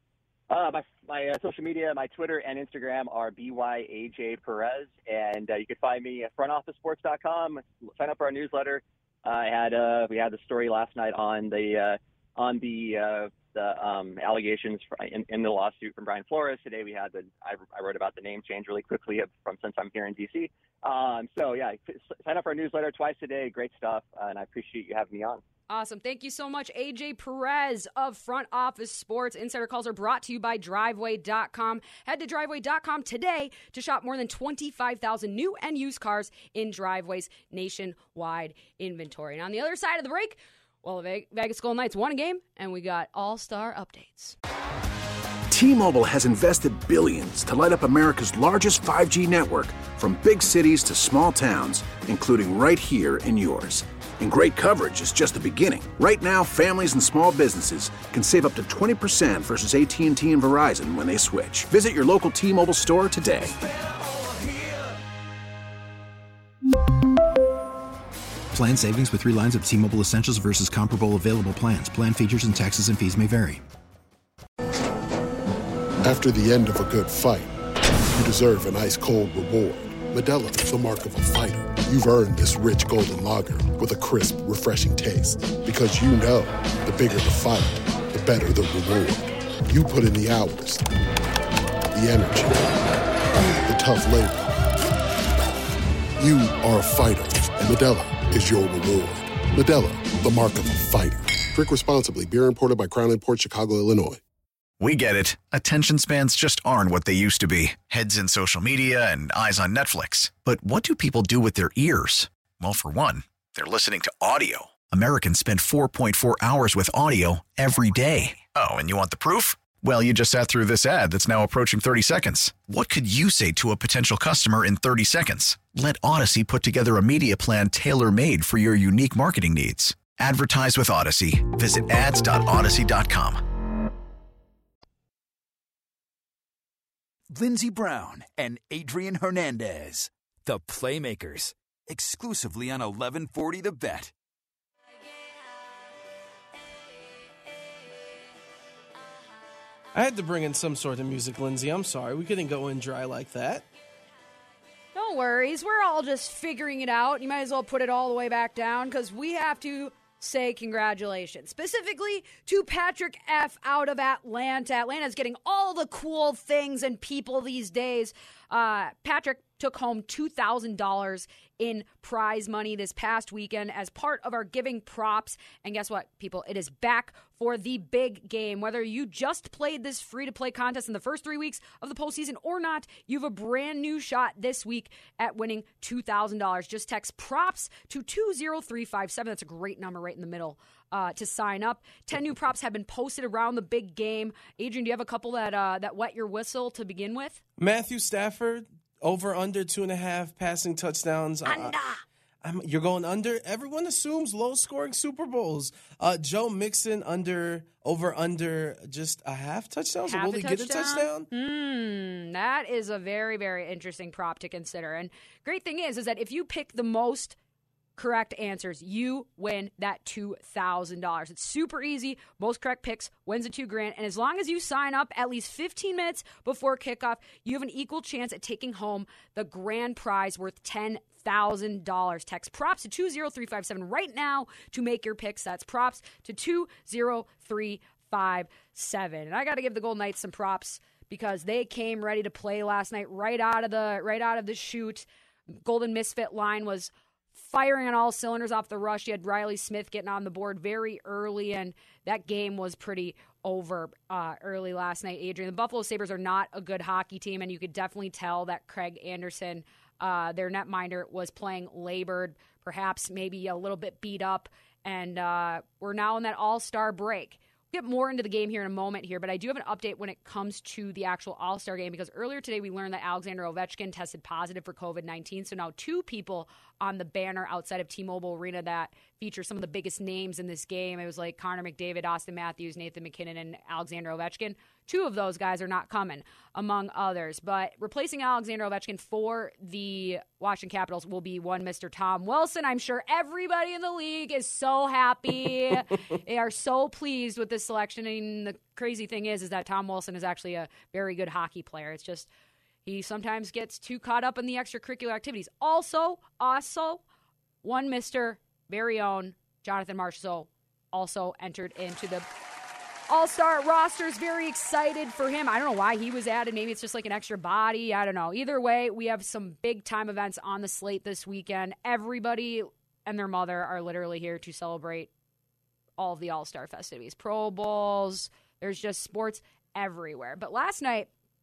Uh, my my uh, social media, my Twitter and Instagram are byaj Perez, and uh, you can find me at frontofficesports.com. Sign up for our newsletter. I had uh, we had the story last night on the uh, on the uh, the um, allegations in, in the lawsuit from Brian Flores. Today we had the I, I wrote about the name change really quickly from since I'm here in DC. Um, so yeah, sign up for our newsletter twice a day. Great stuff, uh, and I appreciate you having me on. Awesome. Thank you so much, AJ Perez of Front Office Sports. Insider calls are brought to you by Driveway.com. Head to Driveway.com today to shop more than 25,000 new and used cars in Driveway's nationwide inventory. And on the other side of the break, well, the Ve- Vegas Golden Knights won a game, and we got all star updates. T-Mobile has invested billions to light up America's largest 5G network from big cities to small towns, including right here in yours. And great coverage is just the beginning. Right now, families and small businesses can save up to 20% versus AT&T and Verizon when they switch. Visit your local T-Mobile store today. Plan savings with three lines of T Mobile Essentials versus comparable available plans. Plan features and taxes and fees may vary. After the end of a good fight, you deserve an ice cold reward. Modelo is the mark of a fighter. You've earned this rich golden lager with a crisp, refreshing taste. Because you know the bigger the fight, the better the reward. You put in the hours, the energy, the tough labor. You are a fighter, and Modelo is your reward. Modelo, the mark of a fighter. Drink responsibly. Beer imported by Crown Imports Chicago, Illinois. We get it. Attention spans just aren't what they used to be heads in social media and eyes on Netflix. But what do people do with their ears? Well, for one, they're listening to audio. Americans spend 4.4 hours with audio every day. Oh, and you want the proof? Well, you just sat through this ad that's now approaching 30 seconds. What could you say to a potential customer in 30 seconds? Let Audacy put together a media plan tailor made for your unique marketing needs. Advertise with Audacy. Visit ads.audacy.com. Lindsey Brown and Adrian Hernandez, the Playmakers, exclusively on 1140 The Bet. I had to bring in some sort of music, Lindsay. I'm sorry. We couldn't go in dry like that. No worries. We're all just figuring it out. You might as well put it all the way back down because we have to say congratulations. Specifically to Patrick F. out of Atlanta. Atlanta's getting all the cool things and people these days. Uh, Patrick took home $2,000 in prize money this past weekend as part of our giving props. And guess what, people? It is back for the big game. Whether you just played this free to play contest in the first three weeks of the postseason or not, you have a brand new shot this week at winning $2,000. Just text props to 20357. That's a great number right in the middle. Uh, to sign up, ten new props have been posted around the big game. Adrian, do you have a couple that uh, that wet your whistle to begin with? Matthew Stafford over under two and a half passing touchdowns. Uh, I'm, you're going under. Everyone assumes low scoring Super Bowls. Uh, Joe Mixon under over under just a half touchdown. So will he get a touchdown? Hmm, that is a very, very interesting prop to consider. And great thing is, is that if you pick the most correct answers, you win that two thousand dollars. It's super easy. Most correct picks wins the two grand. And as long as you sign up at least fifteen minutes before kickoff, you have an equal chance at taking home the grand prize worth ten thousand dollars. Text props to two zero three five seven right now to make your picks. That's props to two zero three five seven. And I got to give the Golden Knights some props because they came ready to play last night, right out of the right out of the shoot. Golden Misfit line was firing on all cylinders off the rush. You had Reilly Smith getting on the board very early, and that game was pretty over uh, early last night. Adrian, the Buffalo Sabres are not a good hockey team, and you could definitely tell that Craig Anderson Uh, their netminder was playing labored, perhaps maybe a little bit beat up, and uh, we're now in that All Star break get more into the game here in a moment here, but I do have an update when it comes to the actual All Star game because earlier today we learned that Alexander Ovechkin tested positive for COVID 19. So now two people on the banner outside of T Mobile Arena that features some of the biggest names in this game. It was like Connor McDavid, Auston Matthews, Nathan MacKinnon, and Alexander Ovechkin. Two of those guys are not coming, among others. But replacing Alexander Ovechkin for the Washington Capitals will be one Mr. Tom Wilson. I'm sure everybody in the league is so happy. they are so pleased with this selection. And the crazy thing is, is that Tom Wilson is actually a very good hockey player. It's just he sometimes gets too caught up in the extracurricular activities. Also, also, one Mr. very own Jonathan Marchessault also entered into the all Star rosters. Very excited for him. I don't know why he was added. Maybe it's just like an extra body. I don't know. Either way, we have some big time events on the slate this weekend. Everybody and their mother are literally here to celebrate all the All Star festivities, Pro Bowls. There's just sports everywhere. But last night,